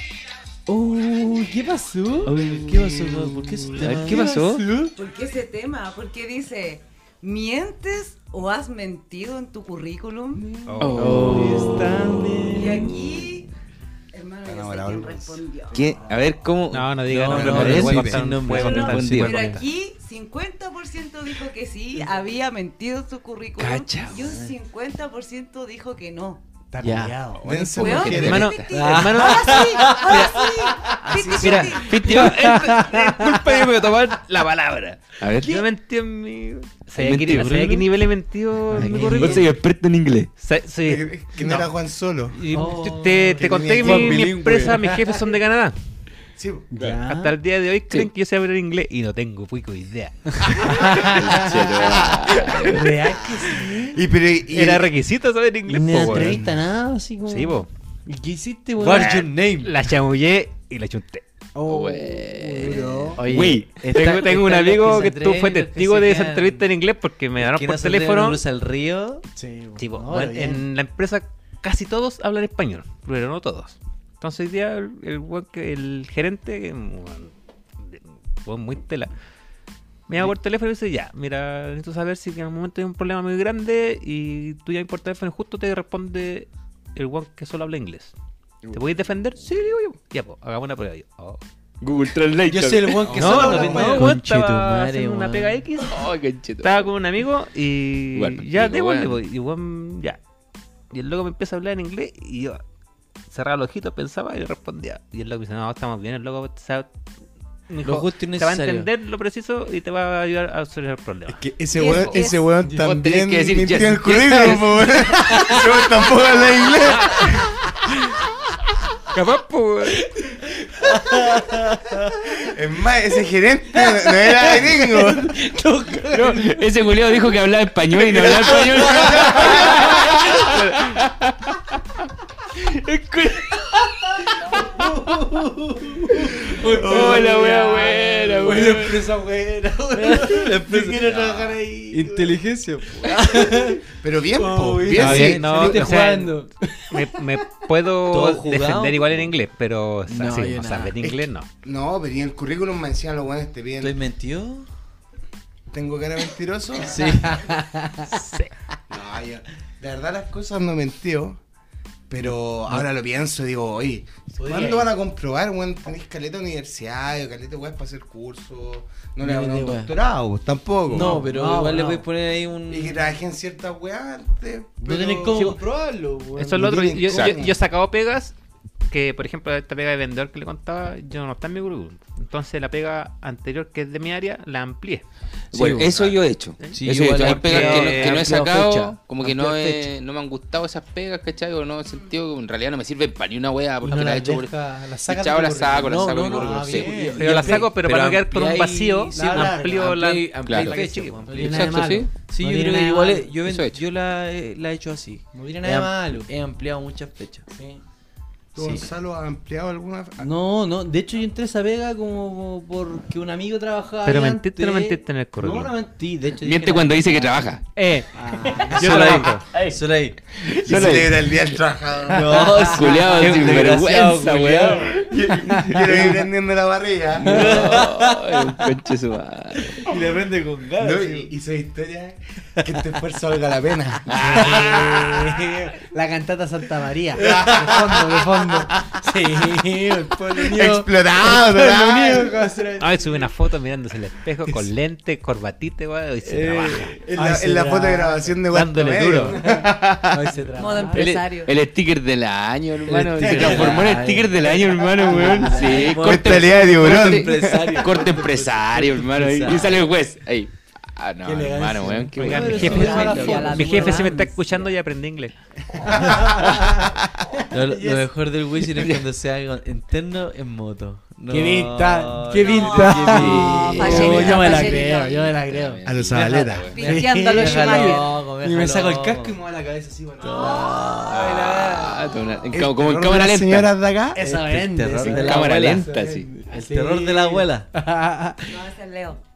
Oh, ¿qué pasó? Uy. ¿Qué pasó? ¿Por qué ese A ver, tema? ¿qué pasó? ¿Por qué ese tema? ¿Por qué dice, mientes o has mentido en tu currículum? Oh, Y aquí, hermano, yo sé quién respondió. ¿Qué? A ver, ¿cómo? No, no diga No, nombre, no, porque no, puede sí, contar- sí, no, puede no, contar, no, sí, no, puede Pero contar. aquí 50% dijo que sí, había mentido en su currículum Cacha, y un 50% dijo que no. Está Ya. peleado. Dense Weón, mujeres. ¿qué Hermano, mentira? hermano. Ahora sí, ahora sí. Mira, Fifty-fifty. Fiti, yo- es- es culpa yo me voy a tomar la palabra. A ver. Yo mentí en mi. Ah, ¿Sabía ¿Mentí, qué- sabía qué Bruno? nivel he mentido en mi currículum? Vos sois experto en inglés. Sa- Sí. Que- Que no, era Juan Solo. Y Oh, te te que conté que tenía mi, que- mi empresa, mis jefes son de Canadá. Sí, Ya. Hasta el día de hoy creen que yo sé hablar inglés y no tengo pico idea. Ah. Real que Y, pero, y, Era requisito saber sí. inglés. Ni po, weón. entrevista, nada, así como. Sí, po. ¿Y qué hiciste, What's your name? La chamullé y la chunté. Oh, Güey. duro. Eh, Oye, Güey, está- Tengo, tengo un están los amigo se que tú fue atreven, los que testigo se de esa quedan- entrevista en inglés porque me que llamaron no por se atreven a teléfono. cruzar el río? Sí, Sí, po. no, Bueno, bien. en la empresa casi todos hablan español, pero no todos. Entonces hoy día el, el weón que- el gerente, que, weón, de- weón muy tela, me llama por teléfono y dice, ya, mira, necesito saber si en algún momento hay un problema muy grande y tú ya por teléfono y justo te responde el one que solo habla inglés. ¿Te podéis defender? Sí, digo yo. Ya, pues, hagamos una prueba. Yo, oh. Google Translate. Yo soy el buen que No, no, solo habla no, español. weón, estaba Conchetumare, haciendo una weón. pega X Oh, conchito. estaba con un amigo y Igual, ya digo, démosle, weón. po, y weón, ya. Y el loco me empieza a hablar en inglés y yo cerraba los ojitos, pensaba y le respondía. Y el loco me dice, no, estamos bien, el loco sabe- me dijo, Lo justo y te va a necesario. entender lo preciso y te va a ayudar a solucionar el problema. que ese Yes, weón, yes. ese weón Vos también tenés que decir mintió yes, el currículum, po, weón. Ese weón tampoco habla inglés. Capaz, Es más, ese gerente no no era gringo. No, ese culiao dijo que hablaba español y no hablaba español. Hola, wea, buena, Güey, wea. la empresa buena, güey. La empresa. quiero trabajar ahí. Inteligencia, Pero bien, po, Oh, bien, No, sí. bien, no, Saliste o sea, jugando. me, me Todo puedo jugado. defender igual en inglés, pero o sea, No, sí, yo o sea, nada. en inglés no. No, pero y el currículum me decían los weones te ¿Estoy piden. mentido? ¿Tengo cara mentiroso? Sí. No, yo, de verdad las cosas no mentío. Pero ahora lo pienso y digo, oye, ¿cuándo van a comprobar, weón? Tenéis caleta universidad, caleta weón para hacer cursos. No le Miles hagan de un weas. doctorado, pues, tampoco. No, pero no, igual le no. voy a poner ahí un... Y que trabajen ciertas weas antes. No pero- tenés cómo comprobarlo, güey. Eso es lo no otro. Yo, tienen- yo- Exacto. yo he sacado pegas que, por ejemplo, esta pega de vendedor que le contaba, yo no está en mi currículum. Entonces la pega anterior, que es de mi área, la amplié. Bueno, eso yo he hecho. Sí, eso he igual hecho. Hay pegas ampliado- que no, que no he ampliado sacado, fecha. como que Ampliado no, he- fecha. no me han gustado esas pegas, ¿cachai? O no, en sentido que en realidad no me sirven para ni una wea, porque No la he la hecho por... deja, la Y sacas chao, de la tu saco, la currículum. saco de mi No, no, currículum, ah, sí. bien. Pero la saco, pero, para no quedar con un ampliáis- vacío, sí, la- amplio la. ampliáis- ampliáis Claro. fecha, Claro. ampliáis Nada de Exacto, sí. malo. Sí, No yo tiene creo que nada de igual malo. he- yo, Eso ven- hecho. yo la, he- la he hecho así. No tiene He nada de am- malo. He ampliado muchas fechas. ¿Tú, Sí. Gonzalo, has ampliado alguna? No, no, de hecho yo entré a esa vega como porque un amigo trabajaba. Pero ahí mentiste o no antes. mentiste en el No, currículum. no mentí, de hecho. dije Miente la- cuando dice que trabaja. Eh, Ah, yo trabajo. Solo ahí. Y Yo la- celebra el día del trabajador. No, Culeado, sin vergüenza, weón. Quiero ir prendiendo la barriga. No, conche su madre. Y le prende con No, ganas. y, y esa historia Que este esfuerzo valga la pena. La cantata Santa María. De fondo, de fondo. Sí, el pueblo unido. Explotado, Pueblo ¿verdad? unido, ¿cómo será? Ay, sube una foto mirándose al espejo con lente, corbatita, weón, y se trabaja. En Ay, la, se en la tra- foto de grabación de Guanto Dándole Medio. duro. Ay, Ah, se traba. Modo El, e- empresario. el sticker del año, hermano. Se sticker transformó del en año. Ah, sticker del año, hermano, weón. Sí, Con Mentalidad de tiburón. corte empresario. Corte empresario, hermano. ahí. Y sale el juez. Ahí. Ah, no, Qué elegancia. hermano, weón. Qué Oiga, weón. mi Pero jefe, sube una mi- foto. mi jefe se me está escuchando y aprendí inglés. Lo, lo mejor del Witcher es cuando se haga interno en moto. No, Qué vinta, qué no, vinta. qué No, vinta. Fallelito, yo me la Fallelito. creo, yo me la creo. A los Ah, Zabaleta. Pisteando a los Déjalo, Schumacher. loco, Y me déjalo, saco el casco y me loco. muevo la cabeza así, bueno. Ah, toda una- en ca- El como en terror cámara de las lenta. señoras de acá. Esa Este vende. terror sí. de la cámara abuela. lenta, sí. El terror de la abuela. No, ese es Leo.